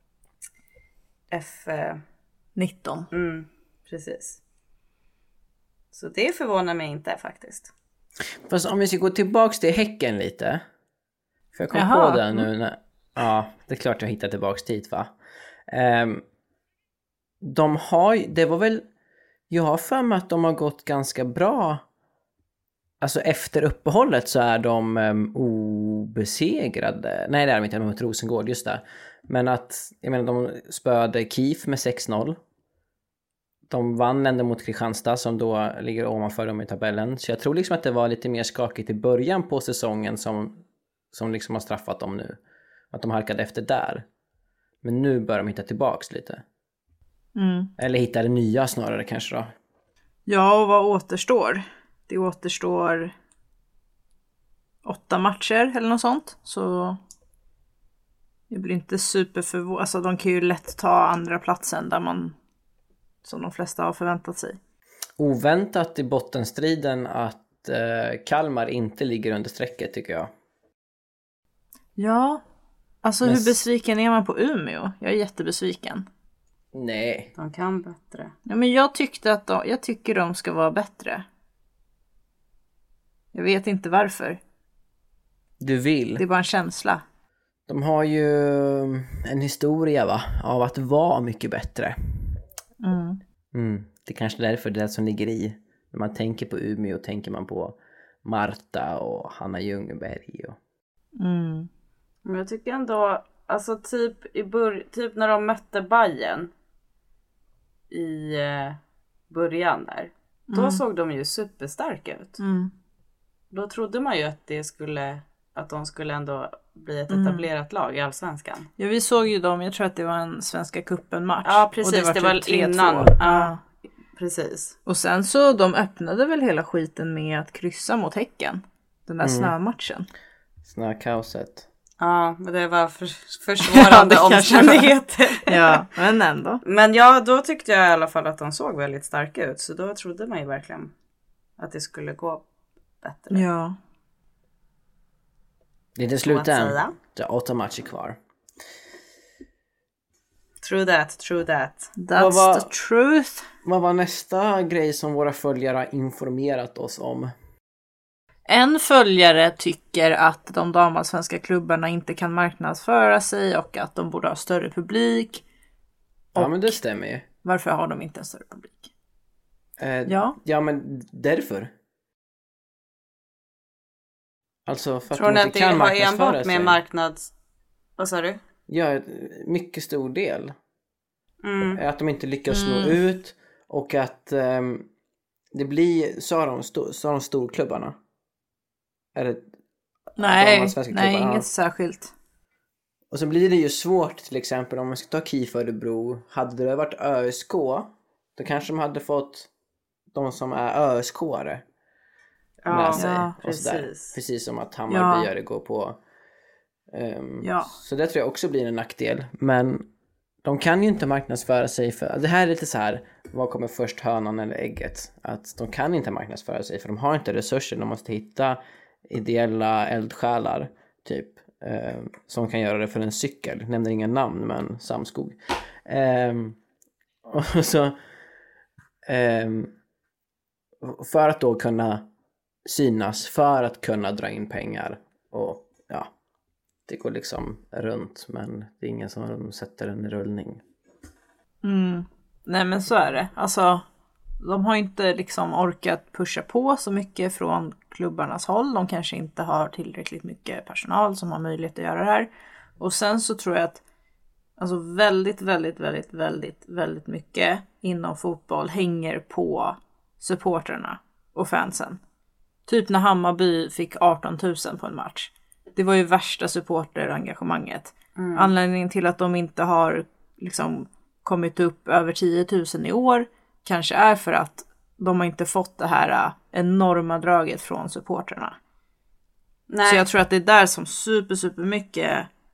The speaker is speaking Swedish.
F... Eh, 19. mm, precis. Så det förvånar mig inte faktiskt. Fast om vi ska gå tillbaks till Häcken lite. För jag kom Jaha. på det nu när... Ja, det är klart jag hittar tillbaks dit va. Ehm, de har ju, det var väl... Jag har för mig att de har gått ganska bra. Alltså efter uppehållet så är de um, obesegrade. Nej det är de inte, de mött Rosengård, just det. Men att, jag menar de spöade KIF med 6-0. De vann ändå mot Kristianstad som då ligger ovanför dem i tabellen. Så jag tror liksom att det var lite mer skakigt i början på säsongen som, som liksom har straffat dem nu. Att de halkade efter där. Men nu börjar de hitta tillbaks lite. Mm. Eller hitta det nya snarare kanske då. Ja, och vad återstår? Det återstår åtta matcher eller något sånt. Så jag blir inte superförvånad. Alltså de kan ju lätt ta andra platsen där man som de flesta har förväntat sig. Oväntat i bottenstriden att eh, Kalmar inte ligger under strecket tycker jag. Ja, alltså Men hur besviken är man på Umeå? Jag är jättebesviken. Nej. De kan bättre. Ja, men jag tyckte att de, jag tycker de ska vara bättre. Jag vet inte varför. Du vill. Det är bara en känsla. De har ju en historia va, av att vara mycket bättre. Mm. Mm. Det är kanske därför det är det som ligger i. När man tänker på Umeå tänker man på Marta och Hanna Ljungberg. Och... Mm. Men jag tycker ändå, alltså typ i bör- typ när de mötte Bayern i eh, början där. Då såg de ju superstarka ut. Mm. Då trodde man ju att det skulle, att de skulle ändå bli ett Mm. etablerat lag i Allsvenskan. Ja, vi såg ju dem. Jag tror att det var en Svenska cupen-match. Ja precis, Och det var, typ 3-2. innan. Ja. Precis. Och sen så de öppnade väl hela skiten med att kryssa mot Häcken. Den där snömatchen. Snökaoset. Ja, men det var för, försvårande Ja, det kanske var. omständigheter. Ja, men ändå. Men ja, då tyckte jag i alla fall att de såg väldigt starka ut. Så då trodde man ju verkligen att det skulle gå bättre. Ja. Det är inte slut än. Det är åtta matcher kvar. True that, true that. That's var- the truth. Vad var nästa grej som våra följare har informerat oss om? En följare tycker att de damallsvenska klubbarna inte kan marknadsföra sig och att de borde ha större publik. Ja men det stämmer ju. Varför har de inte en större publik? Eh, Ja. Ja men därför. Alltså för att Tror ni inte att det har enbart sig. med marknads... Vad sa du? Ja, mycket stor del. Mm. Att de inte lyckas nå ut och att ehm, det blir, sa de, sto, sa de storklubbarna? Är det, Nej, de svenska nej klubbarna. inget särskilt. och så blir det ju svårt till exempel om man ska ta KIF Örebro. Hade det varit ÖSK då kanske de hade fått de som är ÖSK-are med Ja, sig. ja, och sådär. precis. Precis som att Hammarbyare går på. Ja. Så det tror jag också blir en nackdel. Men de kan ju inte marknadsföra sig för, det här är lite så här, vad kommer först hönan eller ägget? Att de kan inte marknadsföra sig för de har inte resurser, de måste hitta ideella eldsjälar typ. Eh, som kan göra det för en cykel, nämner inga namn men Samskog. Ehm, och så ehm, för att då kunna synas, för att kunna dra in pengar och ja, det går liksom runt men det är ingen som sätter den i rullning. Mm. Nej men så är det. Alltså, de har inte liksom orkat pusha på så mycket från klubbarnas håll. De kanske inte har tillräckligt mycket personal som har möjlighet att göra det här. Och sen så tror jag att alltså väldigt, väldigt, väldigt, väldigt, väldigt mycket inom fotboll hänger på supporterna och fansen. Typ när Hammarby fick 18 000 på en match. Det var ju värsta supporterengagemanget. Anledningen till att de inte har liksom kommit upp över 10 000 i år kanske är för att de har inte fått det här äh, enorma draget från supporterna. Nej, Så jag tror att det är där som super, super mycket